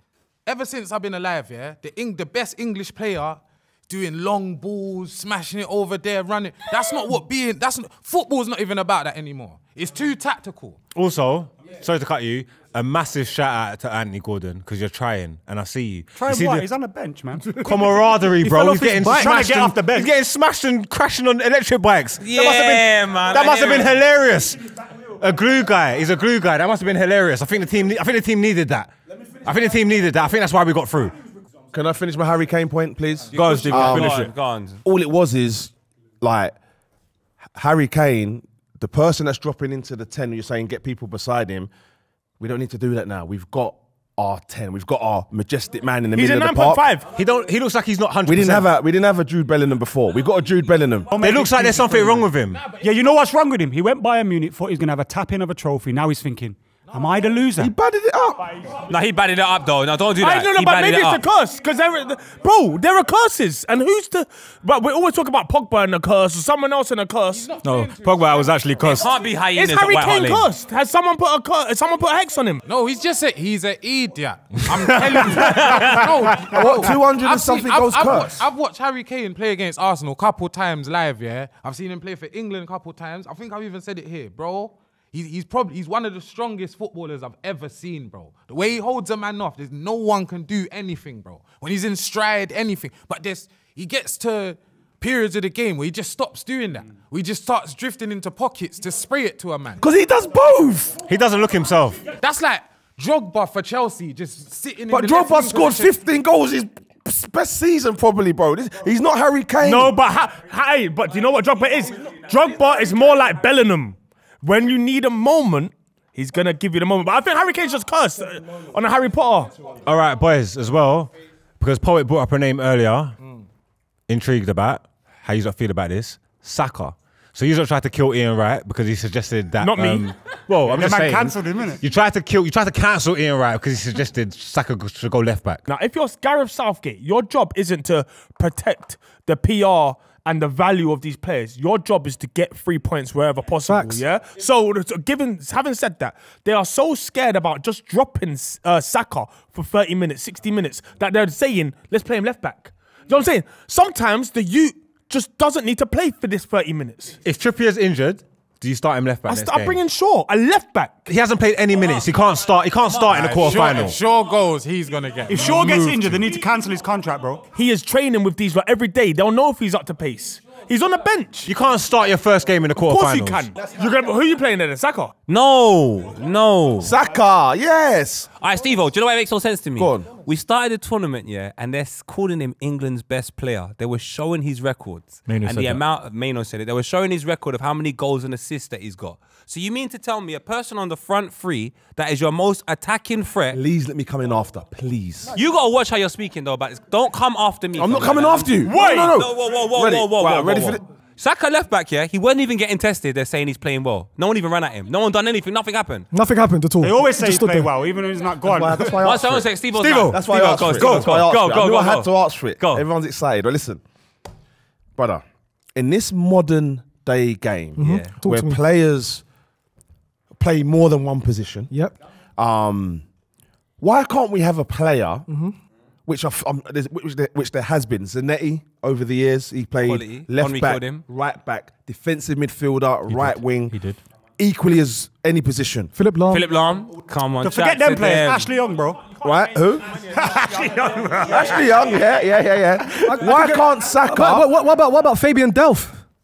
ever since I've been alive, yeah, the Eng, the best English player doing long balls, smashing it over there, running. That's not what being. That's not, football's not even about that anymore. It's too tactical. Also, sorry to cut you. A massive shout out to Anthony Gordon because you're trying, and I see you. Try you see what? the He's on the bench, man. camaraderie, bro. fell He's getting bike. Trying to smashed. get and- off the bench. He's getting smashed and crashing on electric bikes. That must have Yeah, been, man, That I must have been it. hilarious. A glue guy. He's a glue guy. That must have been hilarious. I think the team. I think the team needed that. I think the team needed that. I think that's why we got through. Can I finish my Harry Kane point, please? Go on, Steve. Go finish on, it. go on. all it was is like Harry Kane, the person that's dropping into the 10, you're saying get people beside him. We don't need to do that now. We've got our 10. We've got our majestic man in the He's middle of nine the point park. five. He don't. He looks like he's not hundred. We didn't have a we didn't have a Jude Bellingham before. We got a Jude Bellingham. It looks like there's something wrong with him. Yeah, you know what's wrong with him? He went Bayern Munich, thought he was going to have a tap in of a trophy. Now he's thinking, am I the loser? He batted it up. No, he batted it up though. No, don't do that. I don't know, he but batted maybe it it's up. a curse because there, bro, there are curses, and who's the? But we always talk about Pogba and the curse, or someone else in a curse. No, Pogba was actually cursed. It Can't be hyenas Is at Harry White Hart Kane cursed? Has someone put a curse? Has someone put a hex on him? No, he's just a, he's an idiot. I'm telling you. no, What, 200 and something seen- I've- goals I've cursed? watched, I've watched Harry Kane play against Arsenal a couple times live. Yeah, I've seen him play for England a couple times. I think I've even said it here, bro. He's, he's probably he's one of the strongest footballers I've ever seen, bro. The way he holds a man off, there's no one can do anything, bro. When he's in stride, anything. But there's he gets to periods of the game where he just stops doing that. Where he just starts drifting into pockets to spray it to a man. Because he does both. He doesn't look himself. That's like Drogba for Chelsea, just sitting. But in the Drogba wing scored position. 15 goals. His best season probably, bro. This, he's not Harry Kane. No, but ha- hey, but do you know what Drogba is? Drogba is more like Bellingham. When you need a moment, he's gonna give you the moment. But I think Harry Kane's just cursed uh, on a Harry Potter. All right, boys, as well, because Poet brought up a name earlier, intrigued about how you feel about this. Saka. So you don't try to kill Ian Wright because he suggested that. Not me. um, well, I'm The just man saying. cancelled him, innit? You tried to kill. You tried to cancel Ian Wright because he suggested Saka should go left back. Now, if you're Gareth Southgate, your job isn't to protect the PR and the value of these players. Your job is to get three points wherever possible. Facts. Yeah. So, given having said that, they are so scared about just dropping uh, Saka for 30 minutes, 60 minutes that they're saying, let's play him left back. You know what I'm saying? Sometimes the youth just doesn't need to play for this 30 minutes. If Trippier's injured, do you start him left back? I next start game? bringing Shaw, a left back. He hasn't played any minutes. He can't start. He can't start in the If quarter Shaw, final. if Shaw goes, he's gonna get. If Shaw gets moved injured, to. they need to cancel his contract, bro. He is training with these lot every day. They'll know if he's up to pace. He's on the bench. You can't start your first game in the Of course he quarterfinals. can. You're gonna, who are you playing there? Saka? No, no. Saka, yes. All right, Steve, do you know why it makes no sense to me? Go on. We started the tournament, yeah, and they're calling him England's best player. They were showing his records. Mainoo and said the that. amount of Mainoo said it. They were showing his record of how many goals and assists that he's got. So you mean to tell me a person on the front three that is your most attacking threat? Please let me come in after, please. You gotta watch how you're speaking though about this. Don't come after me. I'm not coming man. after you. Wait. No, no, no. No, whoa, whoa, whoa, Ready? whoa, whoa, Right, whoa, ready whoa, for whoa. the- Saka left back, yeah. He wasn't even getting tested. They're saying he's playing well. No one even ran at him. No one done anything. Nothing happened. Nothing happened at all. They always say Just he stood there. well, even if he's not gone. Why- That's why I One asked for second, it. Steve-O's Steve-O. That's why I Steve-O, asked go, for it. Steve-O, That's why I asked go, go, go, I had to ask for it. Go. Everyone's excited. But listen, brother, in this modern day game Yeah. Where players play more than one position, Yep. um, why can't we have a player, Mm-hmm. Which, I've, um, which, there, which there has been, Zanetti over the years, he played Quality. left Henry back, him. right back, defensive midfielder, right wing, He did. equally as any position, Philipp Lahm. Philipp Lahm, come on. Don't forget them to players. them. Ashley Young, bro. right? Who? Ashley Young, bro. Ashley Young, yeah, yeah, yeah, yeah. Why can't Saka? What, what, what about what about Fabian Delph?